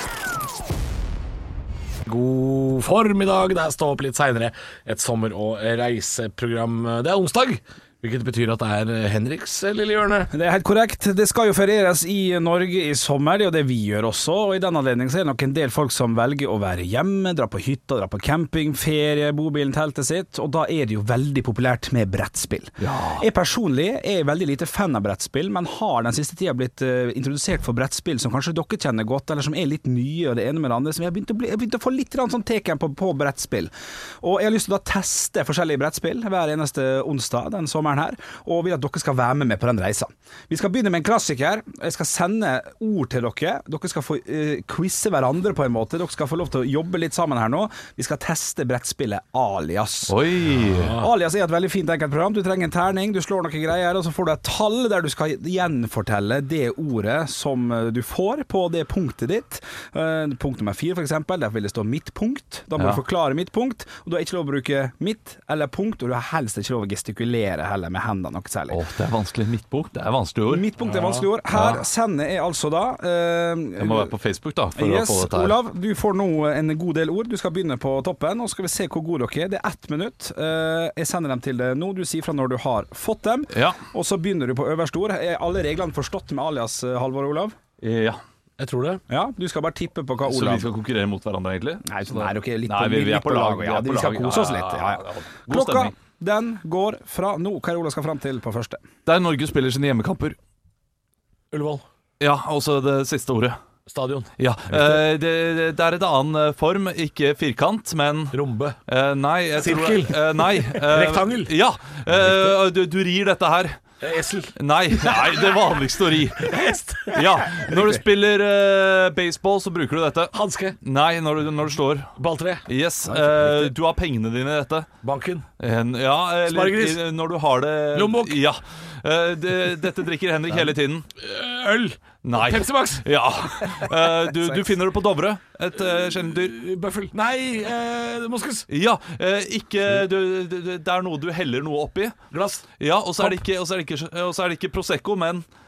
God formiddag, det er Stå opp litt seinere. Et sommer- og reiseprogram. Det er onsdag, hvilket betyr at det er Henriks lille hjørne. Det er helt korrekt. Det skal jo ferieres i Norge i sommer, det er jo det vi gjør også. Og I den anledning så er det nok en del folk som velger å være hjemme, dra på hytta, dra på camping, ferie, bobilen, teltet sitt. Og da er det jo veldig populært med brettspill. Jeg personlig er veldig lite fan av brettspill, men har den siste tida blitt eh, introdusert for brettspill som kanskje dere kjenner godt, eller som er litt nye og det ene med det andre. Som jeg har begynt å, bli, jeg har begynt å få litt grann sånn teken på, på brettspill. Og jeg har lyst til å da teste forskjellige brettspill hver eneste onsdag den sommeren her, og vil at dere skal være med meg på den reisa. Vi skal begynne med en klassiker. Jeg skal sende ord til dere. Dere skal få eh, quize hverandre på en måte. Dere skal få lov til å jobbe litt sammen her nå. Vi skal teste brettspillet Alias. Oi! Alias er et veldig fint enkelt program. Du trenger en terning, du slår noen greier, og så får du et tall der du skal gjenfortelle det ordet som eh, du får på det punktet ditt. Eh, punkt nummer fire, for eksempel, der vil det stå mitt punkt. Da må Ja. du forklare mitt punkt, og du har ikke lov å bruke mitt eller punkt, og du har helst ikke lov å gestikulere heller med hendene noe særlig. Åh, det er vanskelig. Midtbok, det er vanskelige ord. Mitt punkt er vanskelig ord. Her sender jeg altså da Jeg må være på Facebook da, for Yes, å få dette her. Olav, du får nå en god del ord. Du skal begynne på toppen, og så skal vi se hvor gode dere er. Det er ett minutt. Eh, Jeg sender dem til deg nå. Du sier fra når du har fått dem. Ja. Og så begynner du på øverste ord. Er alle reglene forstått med alias eh, Halvor og Olav? ja. Jeg tror det. Ja, du skal bare tippe på hva Så vi Olav skal konkurrere mot hverandre, egentlig? Nei, så er det ok, litt, Nei, vi, vi er litt på lag. laget, Ja, er på vi skal lag. kose oss Ja, litt. Ja, ja. God Klokka, stemning. den går fra nå. Hva er Olav skal fram til på første? Der Norge spiller sine hjemmekamper. Ullevål. Ja, også det siste ordet. Stadion. Ja, eh, det, det- det er et annen eh, form, ikke firkant, men Rombe. eh, Nei. Jeg Sirkel. Tror, eh, nei. eh, Rektangel. Ja. eh, du, du rir dette her. Eh, Esel. Nei, nei, det vanligste å ri. Hest. Ja, Når du spiller eh, baseball, så bruker du dette. Hanske. Nei, når du, når du slår. Balltre. Yes, riktig. eh, du har pengene dine i dette. Banken. En, ja, eller Spargris. i- Når du har det Lommebok. Ja. Eh, det, dette drikker Henrik hele tiden. Eh, Øl. Nei. Pepsimax. Ja. Eh, du, du finner det på Dovre. Et uh, sjeldent dyr. Bøffel. Nei, eh, moskus. Ja, eh, ikke du, du, du- Det er noe du heller noe oppi. Glass. Ja, og så er det ikke, og så er det ikke, og så er det ikke Prosecco, men